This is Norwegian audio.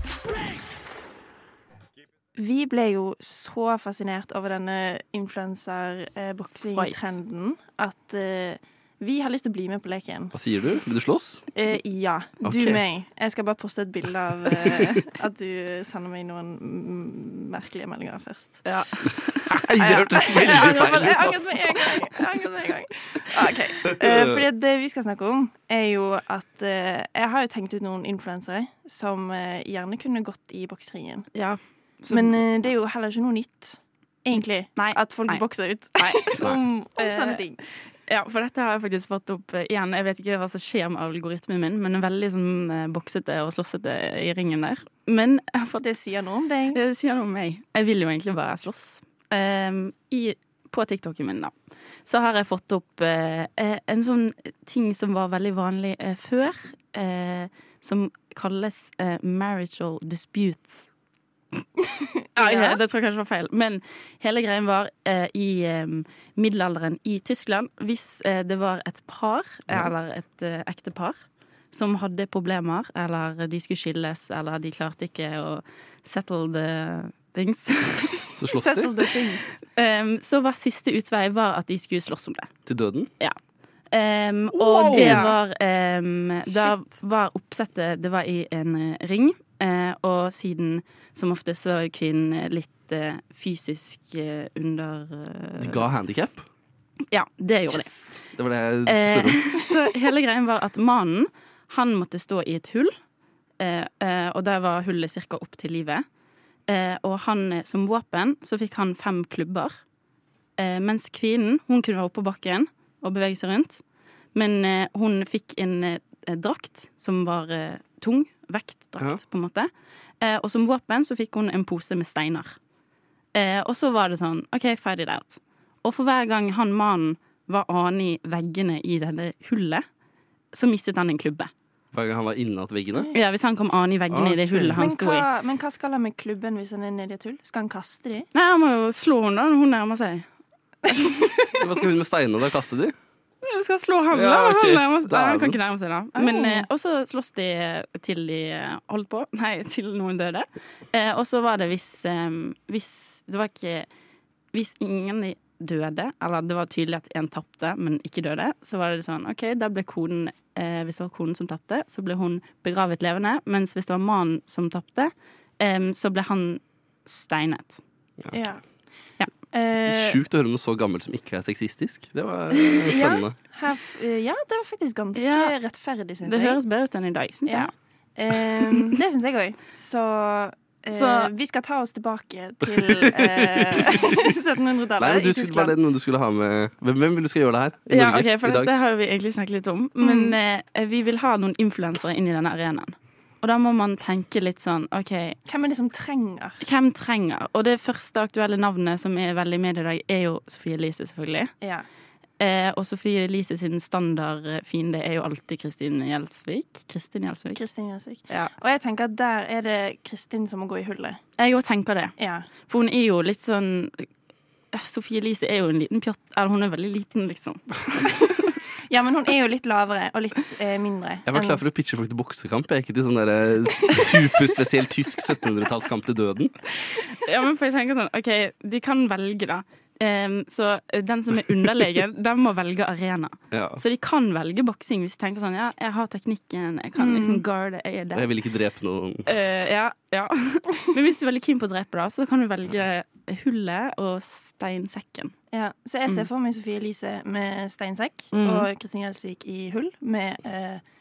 Vi ble jo så fascinert over denne influenser-boksing-trenden at eh, vi har lyst til å bli med på leken. Hva sier du? Vil du slåss? Eh, ja. Du Ok. meg. Jeg skal bare poste et bilde av eh, at du sender meg noen merkelige meldinger først. Ja. Nei, det hørtes veldig feil ut. Jeg angret meg en gang. Jeg angret meg en gang. Ah, OK. Eh, fordi det vi skal snakke om, er jo at eh, Jeg har jo tenkt ut noen influensere som eh, gjerne kunne gått i bokseringen. Ja. Men eh, det er jo heller ikke noe nytt, egentlig, Nei. at folk Nei. bokser ut Nei. om, om sånne ting. Ja, for dette har jeg faktisk fått opp eh, igjen. Jeg vet ikke hva som skjer med algoritmen min, men det er veldig sånn eh, boksete og slåssete i ringen der. Men For Det sier noe om deg. Det sier noe om meg. Jeg vil jo egentlig bare slåss. Um, i, på TikToken min, da, så har jeg fått opp eh, en sånn ting som var veldig vanlig uh, før, uh, som kalles marital disputes. ja, Ja. Det tror jeg kanskje var feil. Men hele greien var eh, i eh, middelalderen i Tyskland. Hvis eh, det var et par, eller et eh, ektepar, som hadde problemer, eller de skulle skilles, eller de klarte ikke å settle the things. Så slåss Settle de the things. Um, så var siste utvei var at de skulle slåss om det. til døden. Ja. Um, og Wow! det var um, Da var oppsettet Det var i en eh, ring, og siden som ofte så er kvinnen litt eh, fysisk eh, under eh, De ga handikap. Ja, det gjorde de. Det var det jeg skulle spørre om. Eh, så hele greien var at mannen han måtte stå i et hull, eh, eh, og der var hullet ca. opp til livet. Eh, og han eh, som våpen så fikk han fem klubber. Eh, mens kvinnen hun kunne være oppe på bakken og bevege seg rundt. Men eh, hun fikk en eh, drakt som var eh, tung. Vektdrakt, på en måte. Eh, og som våpen så fikk hun en pose med steiner. Eh, og så var det sånn OK, fight it out. Og for hver gang han mannen var annen i veggene i dette hullet, så mistet han en klubbe. Hver gang han var innat veggene. Ja, Hvis han kom annen i veggene i det hullet han sto i. men hva skal han med klubben hvis han er nedi et hull? Skal han kaste de? Nei, Han må jo slå henne når hun nærmer seg. Hva skal hun med steinene da? Kaste de? Hun skal slå ham, Ja, da. ok. Han, nærmer seg. Da Nei, er han kan ikke nærme seg, da. Men, eh, og så slåss de til de eh, holdt på. Nei, til noen døde. Eh, og så var det hvis, eh, hvis Det var ikke Hvis ingen døde, eller det var tydelig at en tapte, men ikke døde, så var det sånn OK, da ble konen eh, Hvis det var konen som tapte, så ble hun begravet levende. Mens hvis det var mannen som tapte, eh, så ble han steinet. Ja. Ja. Eh, Sjukt å høre noe så gammelt som ikke er sexistisk. Det var spennende. spennende. her, eh, ja, det var faktisk ganske Ja. rettferdig, syns Det høres bedre ut enn i dag, syns Ja. jeg. Eh, det syns jeg òg. Så, eh, Så- vi skal ta oss tilbake til eh, 1700-tallet Nei, men du i skulle, var Tyskland. det noe du skulle ha med Hvem, hvem vil du skal gjøre det her? I Ja, Norge, okay, for i dag? dette har vi egentlig snakket litt om. Men eh, vi vil ha noen influensere inn i denne arenaen. Og da må man tenke litt sånn OK, Hvem er det som trenger? hvem trenger? Og det første aktuelle navnet som er veldig med i dag, er jo Sofie Elise, selvfølgelig. Ja. Eh, og Sofie Elise sin standardfiende er jo alltid Kristin Gjelsvik. Kristin Gjelsvik. Kristin Gjelsvik. Ja. Og jeg tenker at der er det Kristin som må gå i hullet. Jeg òg tenker det. Ja. For hun er jo litt sånn Sofie Elise er jo en liten pjott. Eller hun er veldig liten, liksom. ja, men hun er jo litt lavere og litt eh, mindre. Jeg var klar for å pitche folk til boksekamp, jeg, ikke til sånn der, eh, superspesiell tysk 1700-tallskamp til døden. Ja, men for jeg tenker sånn, ok, De kan velge, da. Em, så den som er underlegen, den må velge arena. Ja. Så de kan velge boksing hvis de tenker sånn Ja, jeg har teknikken, jeg kan liksom Mm. guarde, jeg er der. jeg vil ikke drepe noen. Uh, ja, ja. Men hvis du er veldig keen på å drepe, da, så kan du velge hullet og steinsekken. Ja, så jeg ser Mm. for meg Sofie Elise med steinsekk Mm. og Kristin Gjelsvik i hull med eh,